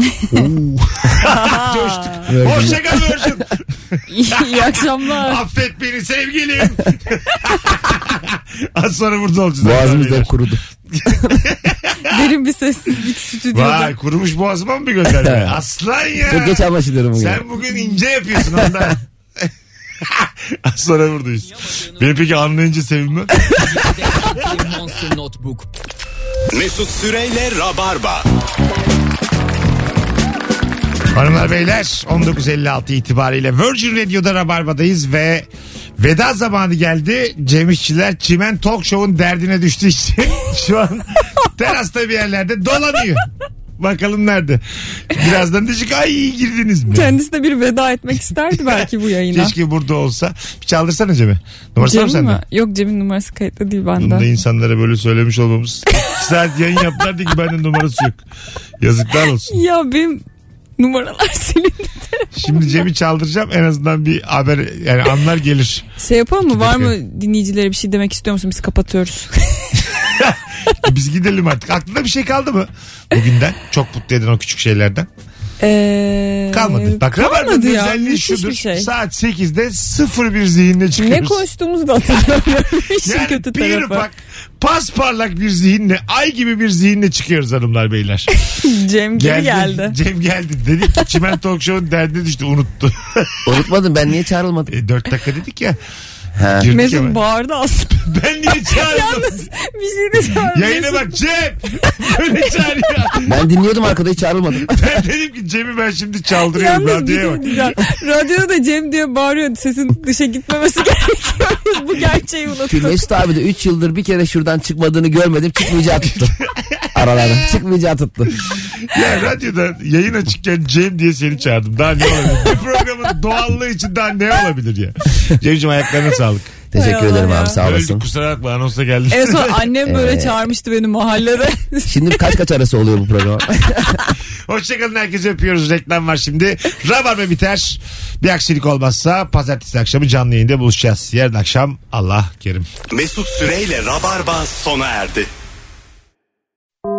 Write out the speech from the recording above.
Coştuk. Hoşçakal Virgin. İyi akşamlar. Affet beni sevgilim. Az sonra burada olacağız. Boğazımız da hep kurudu. Derin bir sessizlik stüdyoda. Vay kurumuş boğazıma mı bir gönderme? Aslan ya. Çok geç anlaşılıyorum bugün. Sen bugün ince yapıyorsun ondan. Az sonra buradayız. Beni peki anlayınca sevinme. Mesut Süreyle Rabarba. Hanımlar beyler 19.56 itibariyle Virgin Radio'da Rabarba'dayız ve veda zamanı geldi. Cem İşçiler Çimen Talk Show'un derdine düştü işte. Şu an terasta bir yerlerde dolanıyor. Bakalım nerede. Birazdan diyecek ay iyi girdiniz mi? Kendisi de bir veda etmek isterdi belki bu yayına. Keşke burada olsa. Bir çaldırsana Cem'e. Numarası var mı Cem'in sende? mi? Yok Cem'in numarası kayıtlı değil Bunu da bende. insanlara böyle söylemiş olmamız. İki saat yayın yaptılar diye ki benden numarası yok. Yazıklar olsun. Ya benim numaralar silindi. Şimdi Cem'i çaldıracağım en azından bir haber yani anlar gelir. Şey yapalım mı? İki Var dakika. mı dinleyicilere bir şey demek istiyor musun? Biz kapatıyoruz. E Biz gidelim artık. Aklında bir şey kaldı mı? Bugünden çok mutlu eden o küçük şeylerden. Ee, Kalmadı. Bak Rabarba'nın kalmadı ya. özelliği Müthiş bir şudur. şey. Saat 8'de sıfır bir zihinle çıkıyoruz. Ne konuştuğumuzu da hatırlamıyorum. İşin Yani kötü bir tarafı. ufak pasparlak bir zihinle, ay gibi bir zihinle çıkıyoruz hanımlar beyler. Cem gibi geldi. Cem geldi. Dedik ki Çimen Talk Show'un derdine düştü unuttu. Unutmadım ben niye çağrılmadım? E, 4 dakika dedik ya. Ha. Girdik hemen. Mesut bağırdı aslında. Ben niye çağırdım? Yalnız bir şey de çağırdı. Yayına bak Cem. Böyle çağırıyor. Ben dinliyordum arkada hiç çağrılmadım. Ben dedim ki Cem'i ben şimdi çaldırıyorum. Yalnız bir radyoya şey bak. diyeceğim. Radyoda Cem diye bağırıyor. Sesin dışa gitmemesi gerekiyor. Biz bu gerçeği Şu unuttuk. Mesut abi de 3 yıldır bir kere şuradan çıkmadığını görmedim. Çıkmayacağı tuttu. Aralara çıkmayacağı tuttu. Ya radyoda yayın açıkken Cem diye seni çağırdım. Daha ne olabilir? Bu programın doğallığı için daha ne olabilir ya? Cem'ciğim ayaklarına sağlık. Teşekkür Hay Allah ederim ya. abi sağ olasın. Öldük kusura bakma anonsa geldim. En Ee. son annem böyle çağırmıştı beni mahallede. Şimdi kaç kaç arası oluyor bu program? Hoşçakalın herkese öpüyoruz. Reklam var şimdi. Rabarba biter. Bir aksilik olmazsa pazartesi akşamı canlı yayında buluşacağız. Yarın akşam Allah kerim. Mesut Süreyle Rabarba sona erdi.